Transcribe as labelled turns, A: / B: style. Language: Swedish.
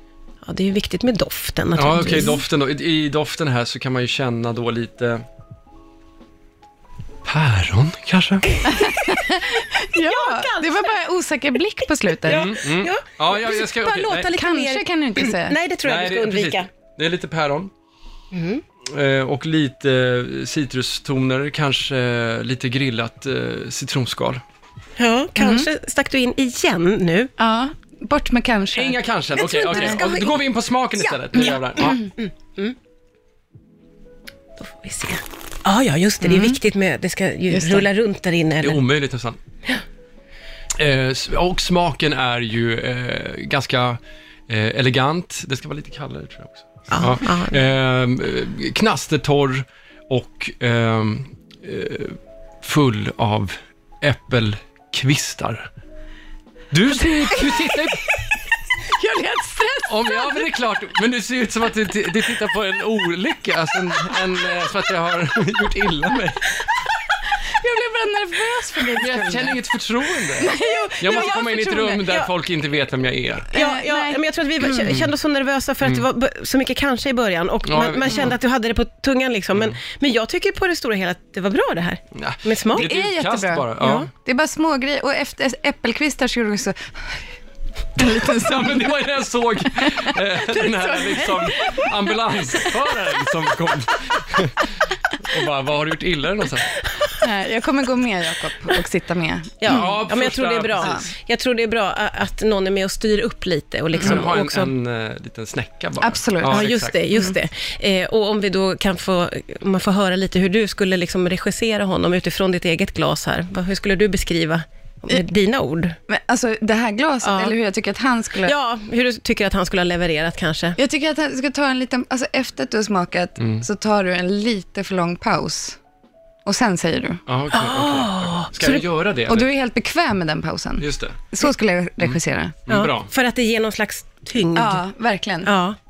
A: ja det är ju viktigt med doften
B: Ja, okej,
A: naturligtvis.
B: doften då. I, I doften här så kan man ju känna då lite... Päron, kanske?
C: ja, det var bara en osäker blick på slutet.
A: Ja.
B: Ja, jag, jag ska...
A: Bara
B: okej,
A: låta
B: nej.
A: lite
C: Kanske
A: mer.
C: kan du inte säga.
A: Nej, det tror jag vi ska
B: det-
A: undvika. Mm.
B: precis. Det är lite päron. Eh, och lite eh, citrustoner, kanske eh, lite grillat eh, citronskal.
A: Ja, kanske stack du in igen nu.
C: Ja, bort med kanske.
B: Inga kanske,
A: tror
B: okej.
A: inte
B: okej.
A: det ska
B: Och
A: vara-
B: Då går vi in på smaken istället. Nu jävlar. Ja.
A: Då får vi se. Ja, ja, just det. Det är viktigt med, det ska ju
C: Just det.
A: rulla runt där inne.
B: Det är
A: Eller?
B: omöjligt nästan. Eh, s- och smaken är ju eh, ganska eh, elegant. Det ska vara lite kallare tror jag också.
A: Ja, ja.
B: Ehm, Eh, knastertorr och ehm, eh, full av äppelkvistar. Du, ser ut- du tittar ju...
C: Jag lät stress.
B: Om jag det är klart, men du ser ut som att du, t- du tittar på en olycka, alltså en, en, eh, som att jag har gjort illa mig.
C: Jag blev bara nervös för din
B: Men
C: skull.
B: jag känner inget förtroende. Jag
C: men
B: måste
C: jag
B: komma in i ett
C: förtroende.
B: rum där
A: Ja.
B: folk inte vet vem jag är.
A: Ja,
C: Eh,
A: ja,
C: nej.
A: men jag tror att vi var- k- kände oss så nervösa för att det var b- så mycket kanske i början och
B: Mm. Ja, Mm.
A: man,
B: jag-
A: man kände att du hade det på tungan liksom. Men, men jag tycker på det stora hela att det var bra det här.
B: Nja,
A: Med smak.
B: ett
C: Det är
B: utkast
C: jättebra. Mm.
B: Bara. Ja.
C: Det är bara små grejer och efter äppelkvistar så gjorde du så... En liten
B: Ja,
C: sån.
B: men det var ju när jag såg eh, den här liksom, ambulansföraren som kom och bara, vad har du gjort illa dig någonstans?
C: Nej, jag kommer gå med Jakob och sitta med.
A: Ja,
B: Ja,
A: Mm. ja, men jag
B: första-
A: tror det är bra.
B: precis.
A: Jag tror det är bra a- att någon är med och styr upp lite och liksom
B: Som har en,
A: också...
B: en eh, liten snäcka bara.
C: Absolut.
A: Ja, just
B: exakt. Mm.
A: det. Just det. Eh, och om vi då kan få, om man får höra lite hur du skulle liksom regissera honom utifrån ditt eget glas här. Vad- Hur skulle du beskriva
B: Eh.
A: med dina ord?
C: Men, alltså det här glaset,
A: Ja.
C: eller hur jag tycker att han skulle...
A: Ja, hur du tycker att han skulle ha levererat kanske.
C: Jag tycker att han ska ta en liten... Alltså efter att du har smakat så tar du en lite för lång paus. Och sen säger du.
B: Ja, okej, okej, okej. Ska
A: så
B: jag
A: det-
B: göra det?
C: Och du
B: eller?
C: är helt bekväm med den pausen.
B: Just det.
C: Så skulle jag regissera. Mm.
B: Mm,
A: Ja,
B: Bra.
A: För att det ger någon slags tyngd.
C: Ja, verkligen.
A: ja.